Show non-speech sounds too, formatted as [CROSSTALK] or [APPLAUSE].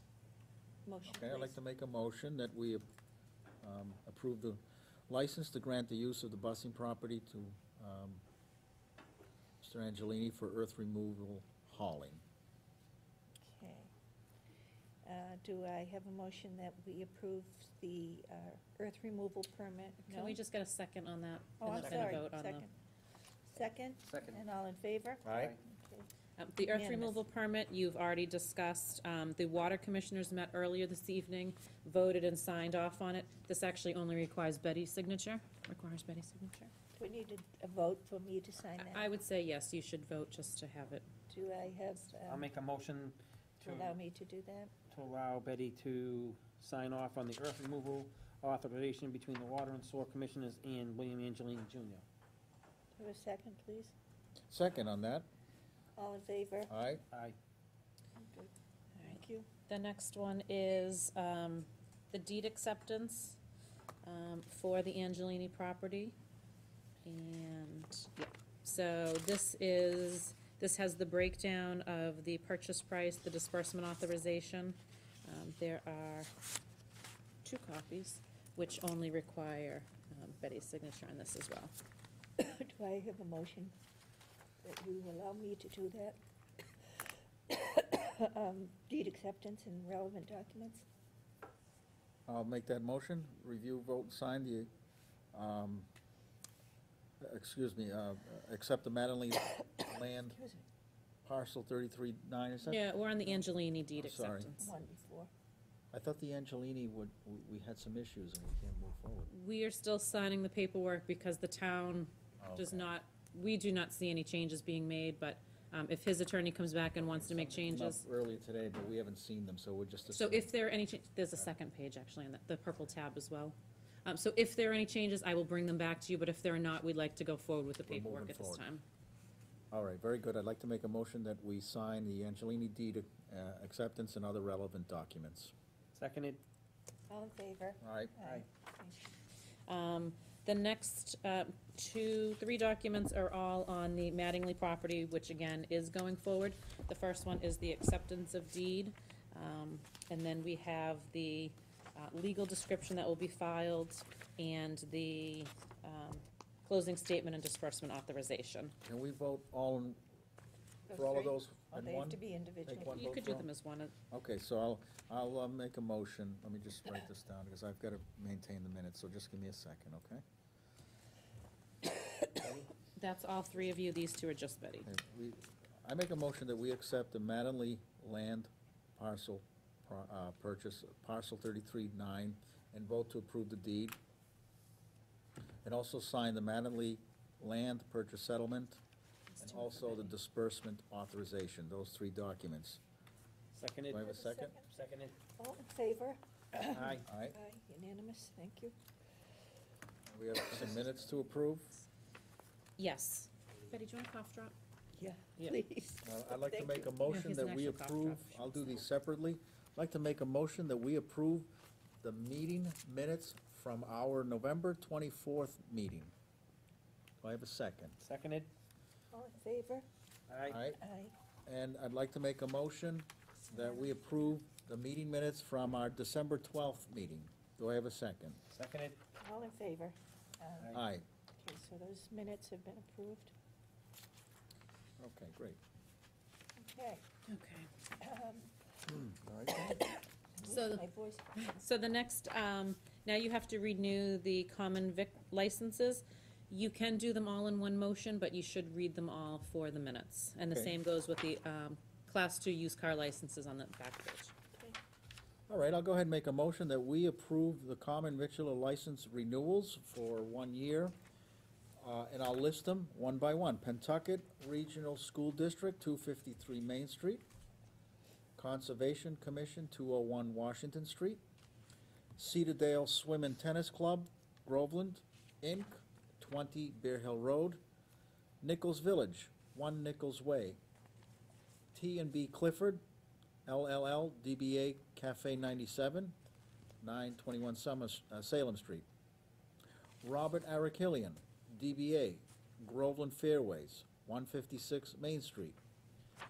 Motion, Okay, I'd like please. to make a motion that we um, approve the license to grant the use of the busing property to um, Mr. Angelini for earth removal hauling. Okay. Uh, Do I have a motion that we approve the uh, earth removal permit? Can we No? just get a second on that? Oh, and I'm then a sorry, vote on the- uh, second. Second, Second. and all in favor? Aye. Okay. Um, The earth Unanimous. removal permit, you've already discussed. Um, The water commissioners met earlier this evening, voted and signed off on it. This actually only requires Betty's signature, requires Betty's signature. We need a- a vote for me to sign I- that. I would say yes, you should vote just to have it. Do I have, I'll um, make a motion to, to allow me to do that? to allow Betty to sign off on the earth removal authorization between the Water and Sewer Commissioners and William Angelini Jr. Do I have a second, please? Second on that, All in favor? aye? Aye. Thank you. The next one is um, the deed acceptance um, for the Angelini property. And, yeah, so this is, this has the breakdown of the purchase price, the disbursement authorization. Um, There are two copies, which only require um, Betty's signature on this as well. [COUGHS] Do I have a motion that you allow me to do that? [COUGHS] Um, Deed acceptance and relevant documents? I'll make that motion, review, vote, and sign the, um, excuse me, uh, accept the Mattingly land Excuse me, parcel 33-9, is that? Yeah, we're on the Angelini deed I'm sorry. acceptance. One before. I thought the Angelini would, we- we had some issues and we can't move forward. We are still signing the paperwork because the town does Okay. not, we do not see any changes being made, but um, if his attorney comes back and wants to make Something came up changes. Earlier today, but we haven't seen them, so we're just. So assuming. if there are any, cha- there's a second page actually, in the- the purple tab as well. Um, So if there are any changes, I will bring them back to you, but if there are not, we'd like to go forward with the We're moving paperwork at this forward. time. All right, very good. I'd like to make a motion that we sign the Angelini deed uh, acceptance and other relevant documents. Seconded? All in favor? All right, Aye. Um, The next uh, two, three documents are all on the Mattingly property, which again is going forward. The first one is the acceptance of deed, um, and then we have the uh, legal description that will be filed and the um, closing statement and disbursement authorization. can we vote all, in- for all of Three? those Or in They have one? to be individual. Take one You vote could for do all? them as one. uh, Okay, so I'll, I'll uh, make a motion. Let me just write this down because I've got to maintain the minutes, so just give me a second, okay? That's all three of you. These two are just Betty. Okay, we- I make a motion that we accept the Mattingly land parcel, par- uh, purchase, parcel thirty-three nine, and vote to approve the deed. And also sign the Mattingly land purchase settlement, and also the disbursement authorization, those three documents. Seconded? Do I have a second? Seconded? All in favor? Aye. All right, Aye, unanimous, thank you. we have some minutes to approve. Yes. Betty, do you want a cough drop? Yeah, Yeah. please. Uh, I'd like to Thank make a you. motion he's that an we actual cough approve, drop. I'll do these separately. I'd like to make a motion that we approve the meeting minutes from our November twenty-fourth meeting. Do I have a second? Seconded? All in favor? Aye. All right, Aye. and I'd like to make a motion that we approve the meeting minutes from our December twelfth meeting. Do I have a second? Seconded? All in favor? Um, Aye. Aye, Okay, so those minutes have been approved. okay, great. Okay. Okay. um, All right. So- My voice, So the next, um, now you have to renew the common vic licenses. You can do them all in one motion, but you should read them all for the minutes. And the Okay. same goes with the, um, class two used car licenses on the back page. okay. All right, I'll go ahead and make a motion that we approve the common victular license renewals for one year. Uh, and I'll list them one by one. Pentucket Regional School District, two fifty-three Main Street. Conservation Commission, two oh one Washington Street. Cedardale Swim and Tennis Club, Groveland, Inc., twenty Bear Hill Road. Nichols Village, one Nichols Way. T and B Clifford, LLL DBA Cafe 97, 921 Summer, uh, Salem Street. Robert Arakilian, DBA Groveland Fairways, 156 Main Street.